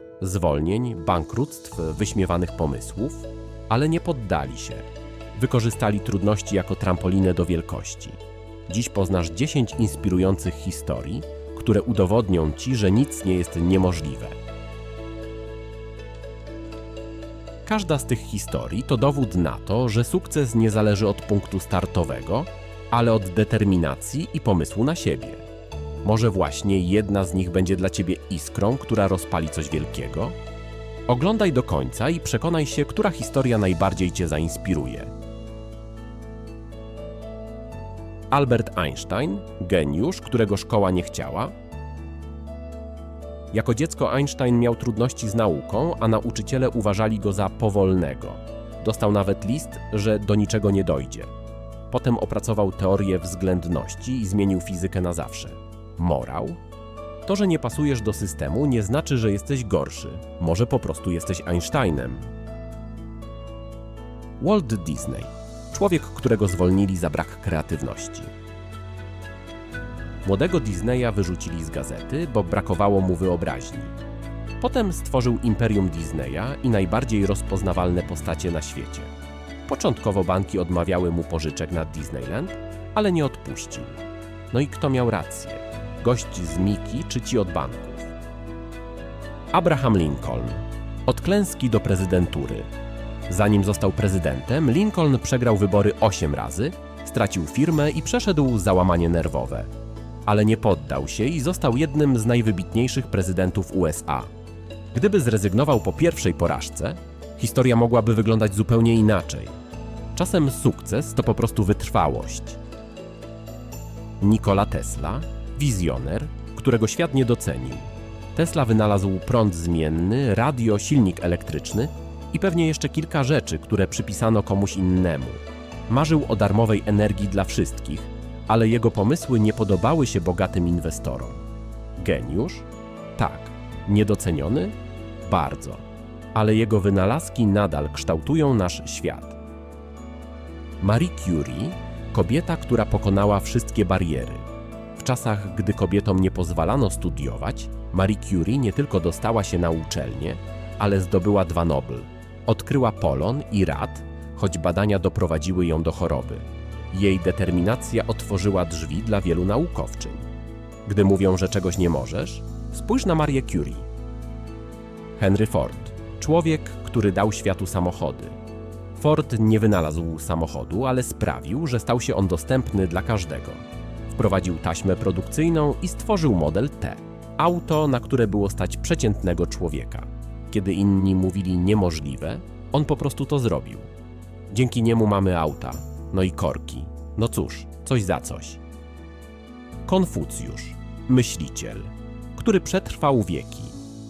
zwolnień, bankructw, wyśmiewanych pomysłów, ale nie poddali się. Wykorzystali trudności jako trampolinę do wielkości. Dziś poznasz 10 inspirujących historii, które udowodnią ci, że nic nie jest niemożliwe. Każda z tych historii to dowód na to, że sukces nie zależy od punktu startowego, ale od determinacji i pomysłu na siebie. Może właśnie jedna z nich będzie dla ciebie iskrą, która rozpali coś wielkiego? Oglądaj do końca i przekonaj się, która historia najbardziej cię zainspiruje. Albert Einstein, geniusz, którego szkoła nie chciała. Jako dziecko Einstein miał trudności z nauką, a nauczyciele uważali go za powolnego. Dostał nawet list, że do niczego nie dojdzie. Potem opracował teorię względności i zmienił fizykę na zawsze. Morał? To, że nie pasujesz do systemu, nie znaczy, że jesteś gorszy. Może po prostu jesteś Einsteinem. Walt Disney. Człowiek, którego zwolnili za brak kreatywności. Młodego Disneya wyrzucili z gazety, bo brakowało mu wyobraźni. Potem stworzył imperium Disneya i najbardziej rozpoznawalne postacie na świecie. Początkowo banki odmawiały mu pożyczek na Disneyland, ale nie odpuścił. No i kto miał rację? Gość z Miki czy ci od banków? Abraham Lincoln. Od klęski do prezydentury. Zanim został prezydentem, Lincoln przegrał wybory 8 razy, stracił firmę i przeszedł załamanie nerwowe. Ale nie poddał się i został jednym z najwybitniejszych prezydentów USA. Gdyby zrezygnował po pierwszej porażce, historia mogłaby wyglądać zupełnie inaczej. Czasem sukces to po prostu wytrwałość. Nikola Tesla, wizjoner, którego świat nie docenił. Tesla wynalazł prąd zmienny, radio, silnik elektryczny i pewnie jeszcze kilka rzeczy, które przypisano komuś innemu. Marzył o darmowej energii dla wszystkich, ale jego pomysły nie podobały się bogatym inwestorom. Geniusz? Tak. Niedoceniony? Bardzo. Ale jego wynalazki nadal kształtują nasz świat. Marie Curie, kobieta, która pokonała wszystkie bariery. W czasach, gdy kobietom nie pozwalano studiować, Marie Curie nie tylko dostała się na uczelnię, ale zdobyła dwa Nobel. Odkryła polon i rad, choć badania doprowadziły ją do choroby. Jej determinacja otworzyła drzwi dla wielu naukowczyń. Gdy mówią, że czegoś nie możesz, spójrz na Marię Curie. Henry Ford, człowiek, który dał światu samochody. Ford nie wynalazł samochodu, ale sprawił, że stał się on dostępny dla każdego. Wprowadził taśmę produkcyjną i stworzył model T auto, na które było stać przeciętnego człowieka. Kiedy inni mówili niemożliwe, on po prostu to zrobił. Dzięki niemu mamy auta, no i korki. No cóż, coś za coś. Konfucjusz, myśliciel, który przetrwał wieki.